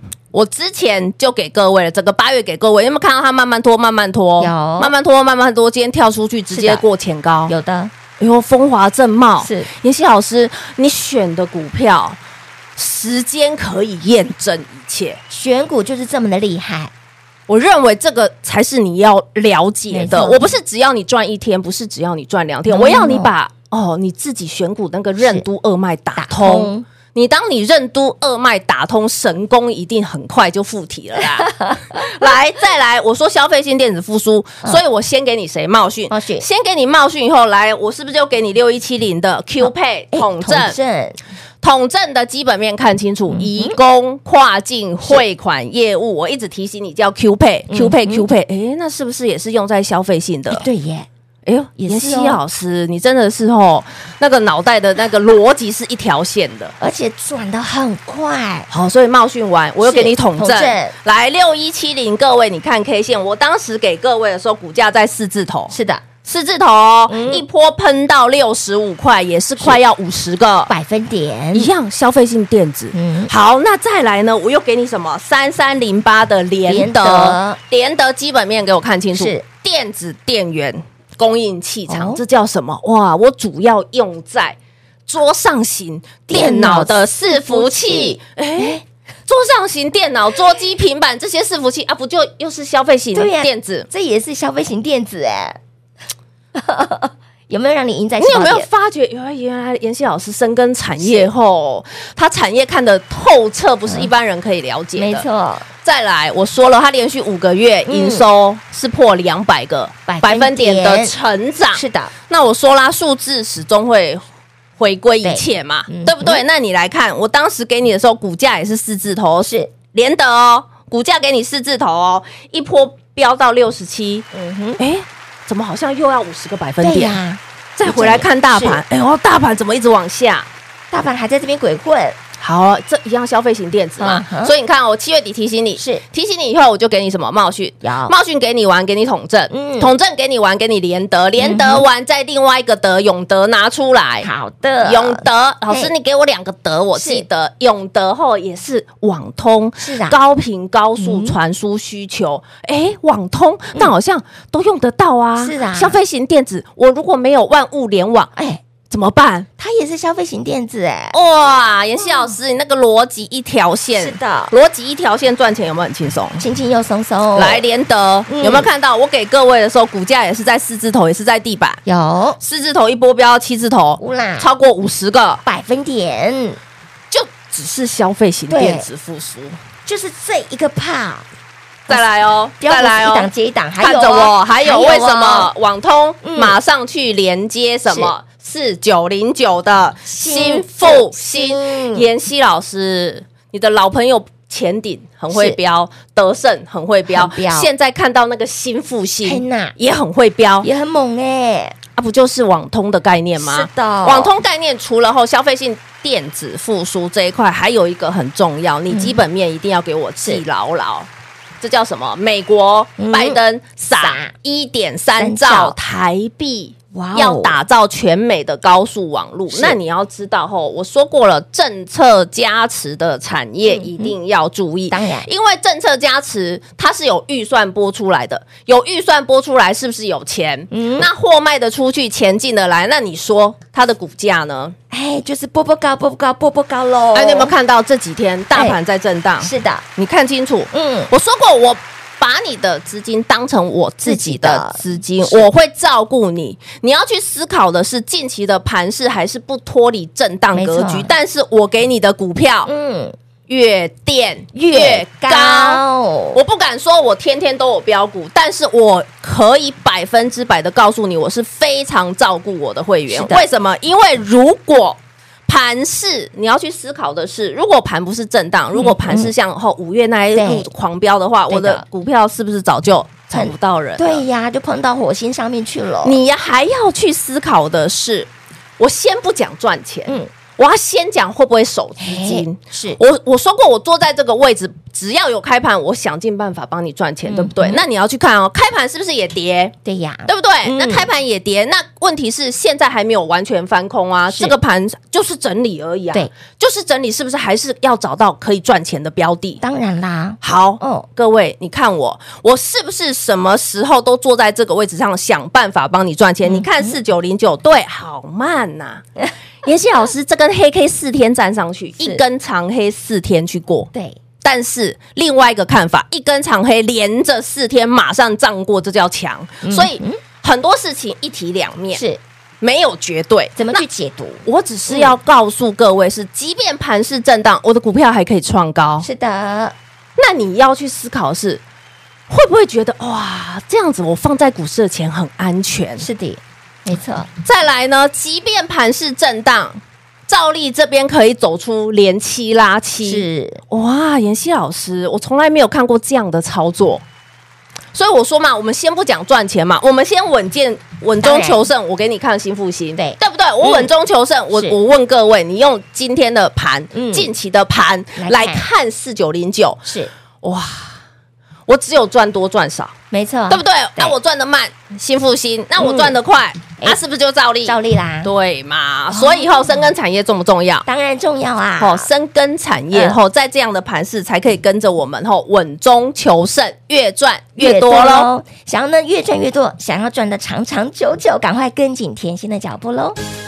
我之前就给各位了，整个八月给各位，有没有看到它慢慢拖，慢慢拖，有慢慢拖，慢慢拖，今天跳出去直是接的过前高，有的，哎呦，风华正茂是妍希老师，你选的股票，时间可以验证一切。选股就是这么的厉害，我认为这个才是你要了解的没。错我不是只要你赚一天，不是只要你赚两天， No, 我要 no, 你 no 把哦你自己选股那个任督二脉打通通。你当你任督二脉打通，神功一定很快就附体了 啦。来，再来，我说消费性电子复苏，所以我先给你谁？茂讯，嗯茂讯先给你茂讯，以后来，我是不是就给你六一七零的 Q 配哎统证？证统证的基本面看清嗯楚，移工跨境汇款业务，我一直提醒你叫 Q 嗯 Pay，Q Pay，Q Pay，哎，那是不是也是用在消费性的哎？对耶，哎呦，也妍是希哦老师，你真的是哦，那个脑袋的那个逻辑是一条线的。而且转的很快，好，所以茂讯完，我又是给你统统证证来六一七零，各位你看 K 线，我当时给各位的时候，股价在四字头，是的，四字头哦嗯一波喷到六十五块，也是快要五十个百分点一样消费性电子。嗯好，那再来呢？我又给你什么？三三零八的联联德德，联德基本面给我看清楚，是电子电源供应器厂，哦这叫什么？哇，我主要用在桌上型电脑的伺服器，哎。桌上型电脑、桌机、平板这些伺服器啊，不就又是消费型对呀电子？这也是消费型电子哎， 有没有让你赢在你起有跑没有哎点？发觉，原来原来妍希老师深耕产业后，他产业看得透彻，不是一般人可以了解嗯的。没错，再来，我说了，它连续五个月营嗯收是破两百个百分百分点的点成长。是的，那我说啦，数字始终会回归一切嘛，对对嗯不对？那你来看，我当时给你的时候，股价也是四字头，是连的哦，股价给你四字头哦，一波飙到六十七，嗯哼，哎，怎么好像又要五十个百分对点？呀，再回来看大盘，哎呦，大盘怎么一直往下？大盘还在这边鬼混，好，哦这一样消费型电子嘛，嗯哼所以你看哦，我七月底提醒你，是提醒你以后，我就给你什么茂讯，有茂讯给你玩，给你统证，嗯统证给你玩，给你联德，联德完再另外一个德永德拿出来，好的，永德老师嘿你给我两个德，我是记得永德后也是网通，是啊高频高速传输需求，哎，网通那好像都用得到啊，嗯是啊消费型电子，我如果没有万物联网，哎，怎么办？它也是消费型电子哎，哇，妍希老师，你那个逻辑一条线，是的逻辑一条线赚钱有没有很轻松？轻轻又松松，来联德、嗯有没有看到？我给各位的时候，股价也是在四字头，也是在地板，有四字头一波飙到七字头，乌啦，超过五十个，百分点，就只是消费型对电子复苏。就是这一个炮，再来哦，标再股来是一哦档，接一档，还看有着哦我，还有哦为什么网通嗯马上去连接什么四九零九的新复兴？新妍希老师，你的老朋友前顶很会是标，德胜很会标很，标现在看到那个新复天兴哪也很会标，也很猛哎，啊，不就是网通的概念吗？是的网通概念除了后消费性电子复苏这一块，还有一个很重要，你基本面一定要给我记牢牢。这叫什么？美国嗯拜登撒撒一点三三兆兆台币哇哦要打造全美的高速网路。那你要知道吼，我说过了，政策加持的产业一定要注意。嗯当然因为政策加持它是有预算拨出来的，有预算拨出来是不是有钱？嗯那货卖得出去，钱进得来，那你说它的股价呢？哎，就是波波高，波波高，波波高喽。哎、你有没有？看到这几天大盘在震荡？哦哎是的，你看清楚，嗯，我说过，我把你的资金当成我自己的资金自，己的我会照顾你。你要去思考的是近期的盘势还是不脱离震荡格没局错，但是我给你的股票嗯，越垫越高，我不敢说我天天都有标股，但是我可以百分之百的告诉你，我是非常照顾我的会员是。的为什么？因为如果盘市，你要去思考的是，如果盘不是震荡，如果盘是像后五月那一对路狂飙的话，嗯对的我的股票是不是早就找不到人了？对呀，就碰到火星上面去了。你还要去思考的是，我先不讲赚钱，嗯我要先讲会不会守资金哎。是我我说过，我坐在这个位置，只要有开盘，我想尽办法帮你赚钱，对不嗯对？那你要去看哦，开盘是不是也跌？对呀，对不对？嗯那开盘也跌，那问题是现在还没有完全翻空啊，是这个盘就是整理而已啊。对，就是整理，是不是还是要找到可以赚钱的标的？当然啦，好，哦各位，你看我，我是不是什么时候都坐在这个位置上，想办法帮你赚钱？你看四九零九，对，好慢 呐、妍希老师，这根黑 K 四天站上去，是一根长黑四天去过，对，但是另外一个看法，一根长黑连着四天马上涨过，这叫强。所以很多事情一体两面，是没有绝对。怎么那去解读？我只是要告诉各位是，即便盘势震荡，我的股票还可以创高。是的，那你要去思考的是，会不会觉得哇，这样子我放在股市的钱很安全？是的，没错，再来呢，即便盘势震荡，照例这边可以走出连七拉嗯七，是哇，妍希老师，我从来没有看过这样的操作。所以我说嘛，我们先不讲赚钱嘛，我们先稳健、稳中求胜。我给你看新复兴，对对不嗯对？我稳中求胜，我是我问各位，你用今天的盘、嗯近期的盘来来看看四九零九，是，我只有赚多赚少，没错，对不对？啊对那我赚的慢，新复兴；那我赚的快，嗯那、是不是就照例？照例啦，对嘛？所以以后深耕产业重不重要？当然重要啊。哦，深耕产业嗯后，在这样的盘势才可以跟着我们后稳中求胜，越赚越多喽。喽，想要呢越赚越多，想要赚的长长久久，赶快跟紧甜心的脚步喽。